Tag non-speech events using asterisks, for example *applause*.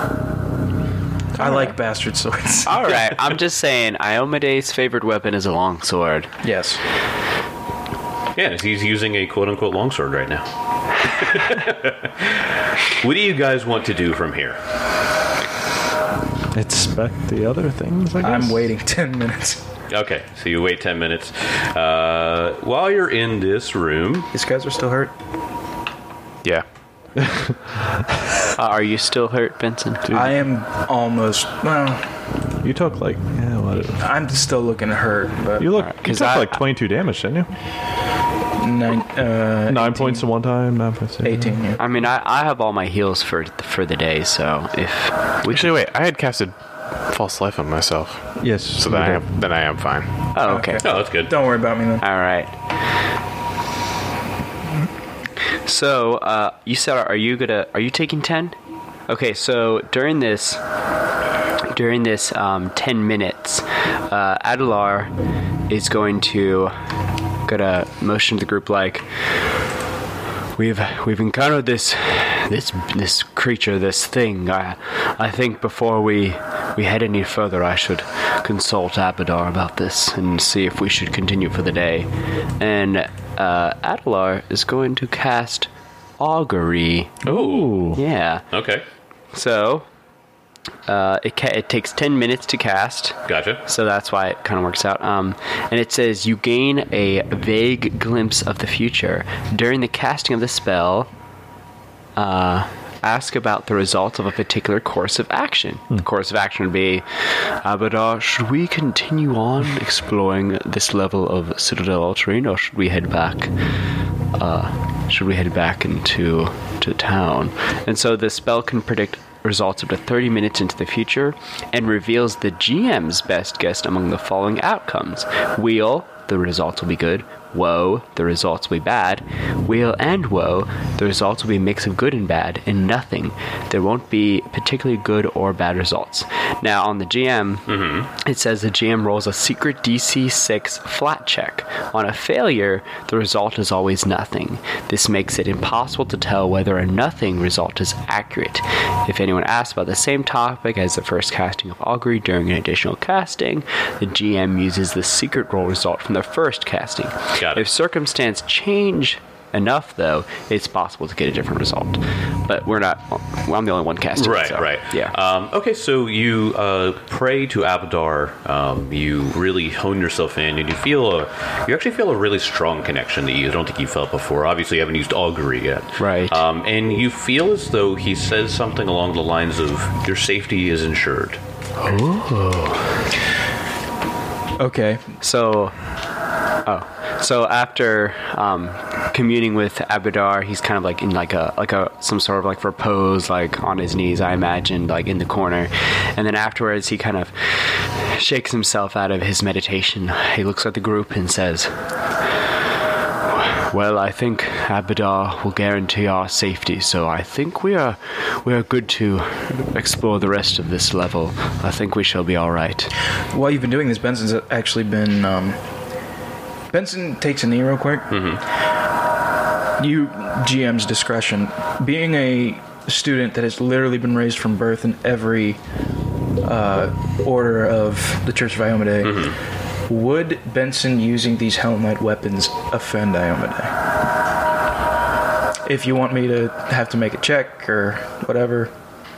I like bastard swords. All right, I'm just saying, Iomade's favorite weapon is a longsword. yes. Yeah, he's using a quote unquote longsword right now. *laughs* what do you guys want to do from here? Expect the other things. I guess. I'm waiting *laughs* ten minutes. Okay, so you wait 10 minutes. Uh, while you're in this room, These guys are still hurt. Yeah. Uh, are you still hurt, Benson? I am almost. Well, You took like yeah, what? I'm still looking hurt, but You look. Alright, you 'cause took I- like 22 damage, didn't you? nine, uh, Nine points in one time. Nine points. in- eighteen. Yeah. I mean, I, I have all my heals for for the day, so if we Actually, wait. I had casted false life on myself, Yes. so then I am then I am fine. oh okay, oh, that's good. Don't worry about me then. all right. So uh, you said, are you gonna are you taking ten? Okay, so during this during this um, ten minutes, uh, Adelar is going to gonna motion to the group like We've we've encountered this this this creature, this thing. I I think before we we head any further, I should consult Abadar about this and see if we should continue for the day. And uh, Adelar is going to cast augury. Ooh. Yeah. Okay, So uh, it ca- it takes ten minutes to cast. gotcha. So that's why it kind of works out. Um, and it says you gain a vague glimpse of the future during the casting of the spell. Uh, ask about the result of a particular course of action. The course of action would be, Abadar, should we continue on exploring this level of Citadel Altarine, or should we head back? Uh, should we head back into to town? And so the spell can predict results up to 30 minutes into the future and reveals the GM's best guess among the following outcomes Wheel, the results will be good. Woe, the results will be bad. Wheel and woe, the results will be a mix of good and bad, and nothing. There won't be particularly good or bad results. Now, on the GM, it says the GM rolls a secret DC 6 flat check. On a failure, the result is always nothing. This makes it impossible to tell whether a nothing result is accurate. If anyone asks about the same topic as the first casting of Augury during an additional casting, the GM uses the secret roll result from the first casting. Got it. If circumstance change enough, though, it's possible to get a different result. But we're not, well, I'm the only one casting. Right, so, right. Yeah. Um, okay, so you uh, pray to Abadar. Um, you really hone yourself in, and you feel a, you actually feel a really strong connection that you don't think you felt before. Obviously, you haven't used augury yet, Right. Um, and you feel as though he says something along the lines of "Your safety is insured." Okay. So, oh, so after um, communing with Abadar, he's kind of like in like a like a some sort of like repose, like on his knees, I imagine, like in the corner, and then afterwards he kind of shakes himself out of his meditation. He looks at the group and says. Well, I think Abadar will guarantee our safety, so I think we are we are good to explore the rest of this level. I think we shall be all right. While you've been doing this, Benson's actually been. Um, Benson takes a knee real quick. You GM's discretion. Being a student that has literally been raised from birth in every uh, order of the Church of Iomade, would Benson using these helmet weapons offend Iomade? If you want me to have to make a check or whatever,